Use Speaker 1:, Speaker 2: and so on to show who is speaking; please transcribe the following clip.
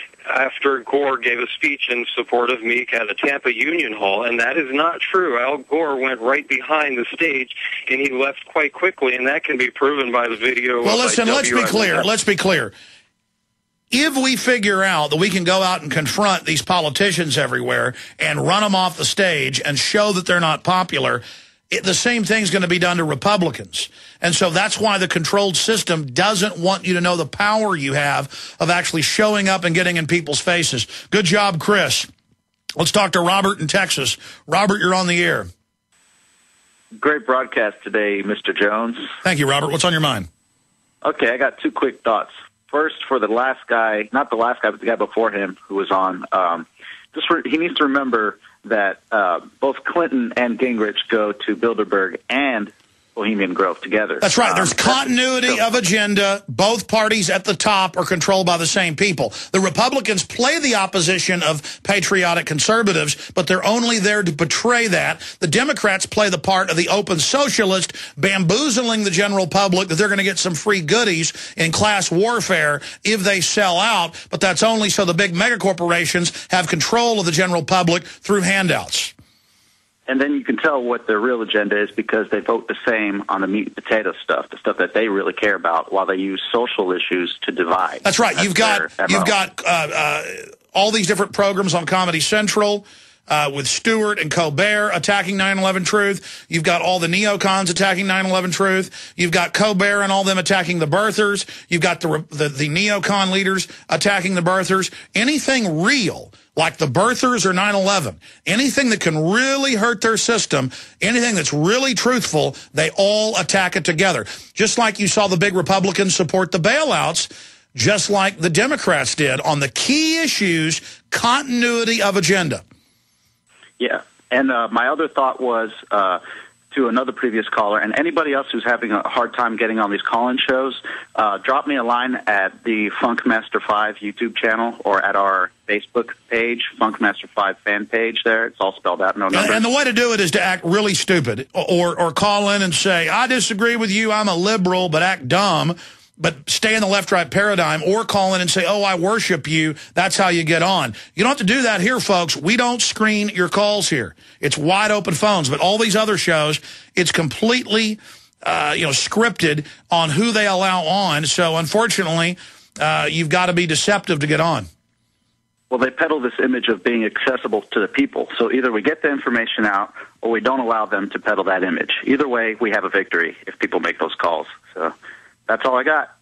Speaker 1: after Gore gave a speech in support of Meek at a Tampa Union Hall, and that is not true. Al Gore went right behind the stage, and he left quite quickly, and that can be proven by the video.
Speaker 2: Well, listen, let's be clear. Let's be clear if we figure out that we can go out and confront these politicians everywhere and run them off the stage and show that they're not popular, it, the same thing's going to be done to Republicans. And so that's why the controlled system doesn't want you to know the power you have of actually showing up and getting in people's faces. Good job, Chris. Let's talk to Robert in Texas. Robert, you're on the air.
Speaker 3: Great broadcast today, Mr. Jones.
Speaker 2: Thank you, Robert. What's on your mind?
Speaker 3: Okay, I got two quick thoughts first for the last guy, not the last guy, but the guy before him who was on. Um, just for, he needs to remember that uh, both Clinton and Gingrich go to Bilderberg and Bohemian Grove together.
Speaker 2: That's right. There's um, continuity of agenda. Both parties at the top are controlled by the same people. The Republicans play the opposition of patriotic conservatives, but they're only there to betray that. The Democrats play the part of the open socialist, bamboozling the general public that they're going to get some free goodies in class warfare if they sell out, but that's only so the big megacorporations have control of the general public through handouts
Speaker 3: and then you can tell what their real agenda is because they vote the same on the meat and potato stuff, the stuff that they really care about, while they use social issues to divide.
Speaker 2: That's right. That's you've got you've got uh, uh, all these different programs on Comedy Central. Uh, with Stewart and Colbert attacking 9-11 Truth. You've got all the neocons attacking 9-11 Truth. You've got Colbert and all them attacking the birthers. You've got the, the, the neocon leaders attacking the birthers. Anything real like the birthers or 9-11, anything that can really hurt their system, anything that's really truthful, they all attack it together. Just like you saw the big Republicans support the bailouts, just like the Democrats did on the key issues, continuity of agenda.
Speaker 3: Yeah, and uh, my other thought was... Uh, to another previous caller and anybody else who's having a hard time getting on these call-in shows, uh, drop me a line at the Funkmaster 5 YouTube channel or at our Facebook page, Funkmaster 5 fan page there. It's all spelled out, no numbers.
Speaker 2: And the way to do it is to act really stupid or, or call in and say, I disagree with you, I'm a liberal, but act dumb but stay in the left-right paradigm or call in and say, oh, I worship you. That's how you get on. You don't have to do that here, folks. We don't screen your calls here. It's wide open phones. But all these other shows, it's completely, uh, you know, scripted on who they allow on. So, unfortunately, uh, you've got to be deceptive to get on.
Speaker 3: Well, they peddle this image of being accessible to the people. So either we get the information out or we don't allow them to peddle that image. Either way, we have a victory if people make those calls. So that's all I got.